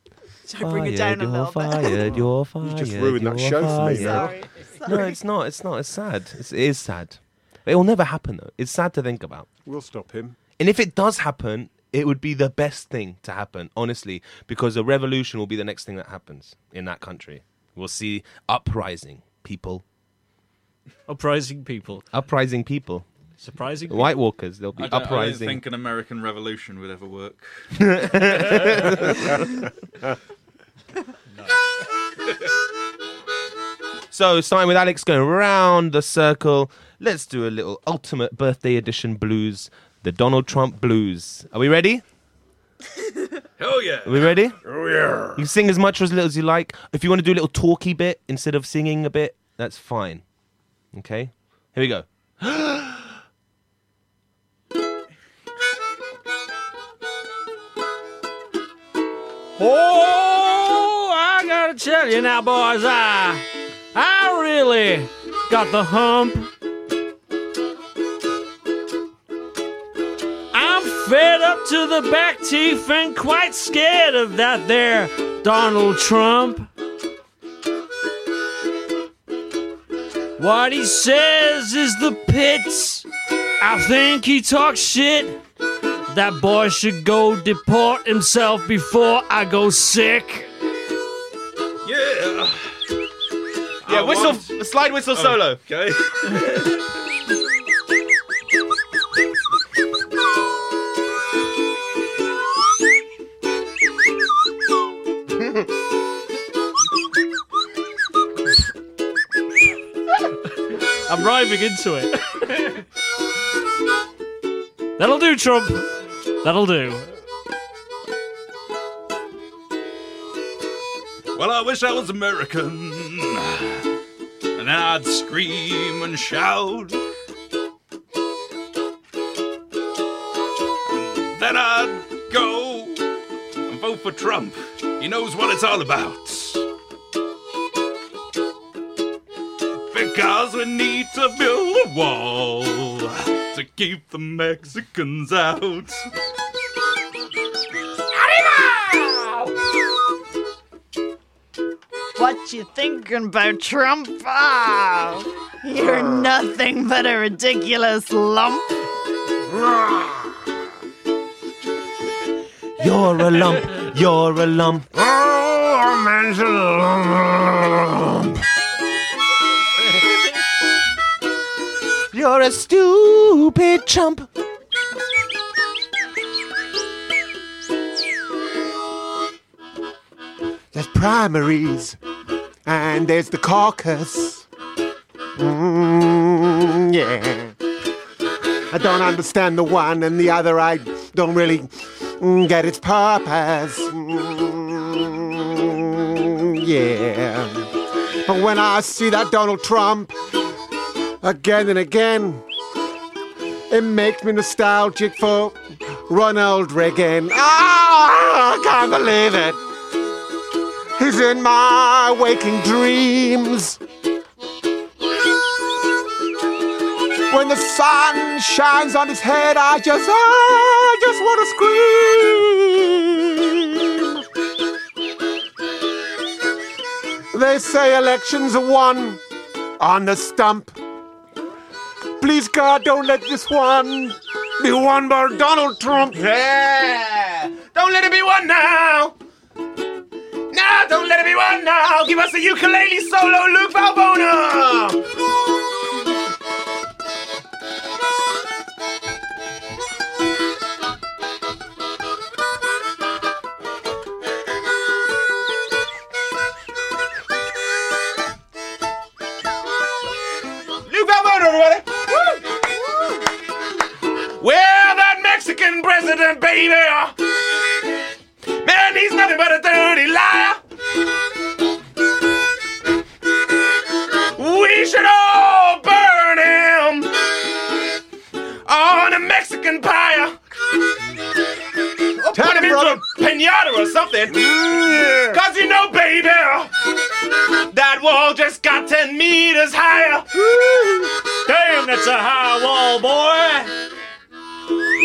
Should I bring it down a little bit? fired. You're fired. just ruined that you're show for fired. me now. Sorry. No, it's not. It's not. It's sad. It's, it is sad. It will never happen though. It's sad to think about. We'll stop him. And if it does happen, it would be the best thing to happen, honestly, because a revolution will be the next thing that happens in that country. We'll see uprising people, Uprising people. uprising people, Surprising. The White Walkers. There'll be I don't, I don't uprising. think an American revolution would ever work. So, starting with Alex going round the circle, let's do a little ultimate birthday edition blues, the Donald Trump blues. Are we ready? Oh yeah. Are we ready? Oh yeah. You can sing as much or as little as you like. If you want to do a little talky bit instead of singing a bit, that's fine. Okay? Here we go. Oh, I gotta tell you now, boys, I, I really got the hump. I'm fed up to the back teeth and quite scared of that there Donald Trump. What he says is the pits. I think he talks shit. That boy should go deport himself before I go sick. Yeah. Yeah, I whistle, want- slide whistle solo. Okay. I'm rhyming into it. That'll do, Trump. That'll do. Well, I wish I was American. And I'd scream and shout. And then I'd go and vote for Trump. He knows what it's all about. Because we need to build a wall. to keep the Mexicans out. What you thinking about Trump? Oh, you're nothing but a ridiculous lump. You're a lump. You're a lump. You're a stupid chump. There's primaries, and there's the caucus. Mm, yeah. I don't understand the one and the other. I don't really mm, get its purpose. Mm, yeah. But when I see that Donald Trump again and again, it makes me nostalgic for Ronald Reagan. Ah, I can't believe it. He's in my waking dreams. When the sun shines on his head, I just, I just want to scream. They say elections are won on the stump. Please, God, don't let this one be won by Donald Trump. Yeah! Don't let it be one now! No, don't let it be one now! Give us a ukulele solo, Luke Valbona! Luke Valbona, everybody! Woo! Well, that Mexican president, baby! Man, he's nothing but a dirty liar. We should all burn him on a Mexican pyre. Or Tell put him him, into a brother. pinata or something. Cause you know, baby, that wall just got 10 meters higher. Damn, that's a high wall, boy.